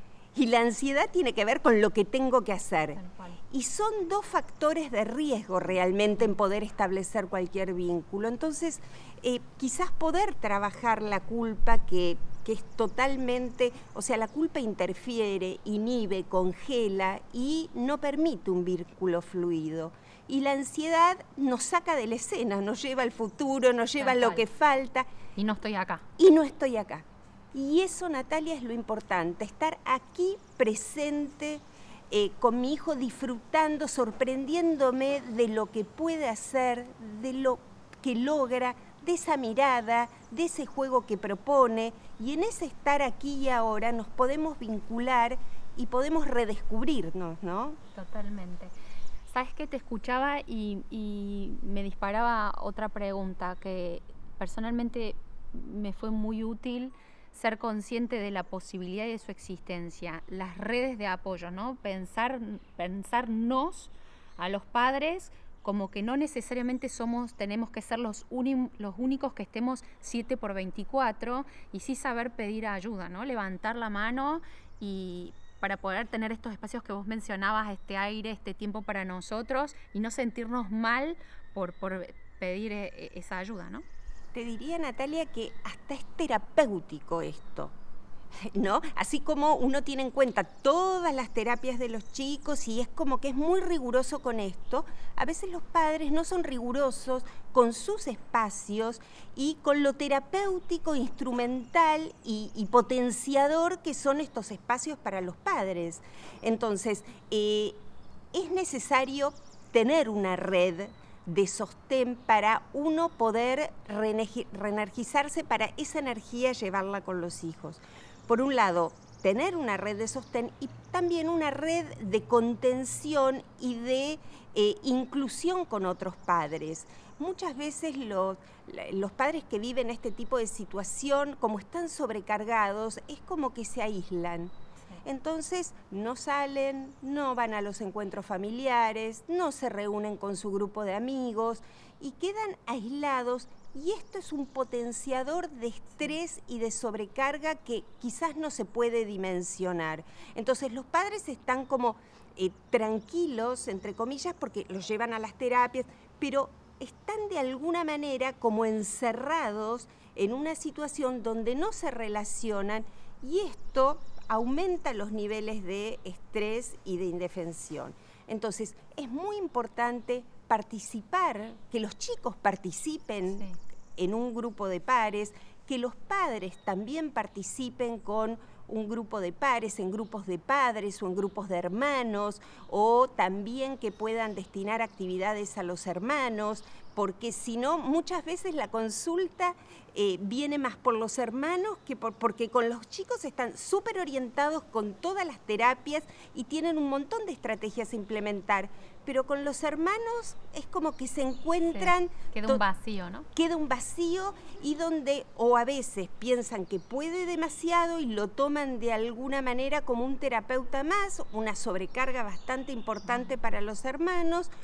Y la ansiedad tiene que ver con lo que tengo que hacer. Y son dos factores de riesgo realmente en poder establecer cualquier vínculo. Entonces, eh, quizás poder trabajar la culpa que, que es totalmente, o sea, la culpa interfiere, inhibe, congela y no permite un vínculo fluido y la ansiedad nos saca de la escena, nos lleva al futuro, nos lleva a lo que falta. Y no estoy acá. Y no estoy acá. Y eso, Natalia, es lo importante, estar aquí presente eh, con mi hijo, disfrutando, sorprendiéndome de lo que puede hacer, de lo que logra, de esa mirada, de ese juego que propone. Y en ese estar aquí y ahora nos podemos vincular y podemos redescubrirnos, ¿no? Totalmente. Sabes que te escuchaba y, me disparaba otra pregunta que personalmente me fue muy útil ser consciente de la posibilidad de su existencia, las redes de apoyo, ¿no? Pensar, pensarnos a los padres como que no necesariamente somos, tenemos que ser los, los únicos que estemos 7 por 24 y sí saber pedir ayuda, ¿no? Levantar la mano y para poder tener estos espacios que vos mencionabas, este aire, este tiempo para nosotros y no sentirnos mal por, pedir eh, esa ayuda, ¿no? Te diría, Natalia, que hasta es terapéutico esto. ¿no? Así como uno tiene en cuenta todas las terapias de los chicos y es como que es muy riguroso con esto, a veces los padres no son rigurosos con sus espacios y con lo terapéutico, instrumental y, potenciador que son estos espacios para los padres. Entonces, eh, es necesario tener una red de sostén para uno poder reenergizarse, para esa energía llevarla con los hijos por un lado, tener una red de sostén y también una red de contención y de eh, inclusión con otros padres. Muchas veces los, los padres que viven este tipo de situación, como están sobrecargados, es como que se aíslan. Entonces no salen, no van a los encuentros familiares, no se reúnen con su grupo de amigos y quedan aislados y esto es un potenciador de estrés y de sobrecarga que quizás no se puede dimensionar. Entonces los padres están como eh, tranquilos, entre comillas, porque los llevan a las terapias, pero están de alguna manera como encerrados en una situación donde no se relacionan y esto aumenta los niveles de estrés y de indefensión. Entonces, es muy importante participar, que los chicos participen en un grupo de pares, que los padres también participen con un grupo de pares, en grupos de padres o en grupos de hermanos, o también que puedan destinar actividades a los hermanos, porque si no, muchas veces la consulta eh, viene más por los hermanos que por, porque con los chicos están súper orientados con todas las terapias y tienen un montón de estrategias a implementar, pero con los hermanos es como que se encuentran... queda un vacío, ¿no? Queda un vacío y donde o a veces piensan que puede demasiado y lo toman de alguna manera como un terapeuta más, una sobrecarga bastante importante para los hermanos,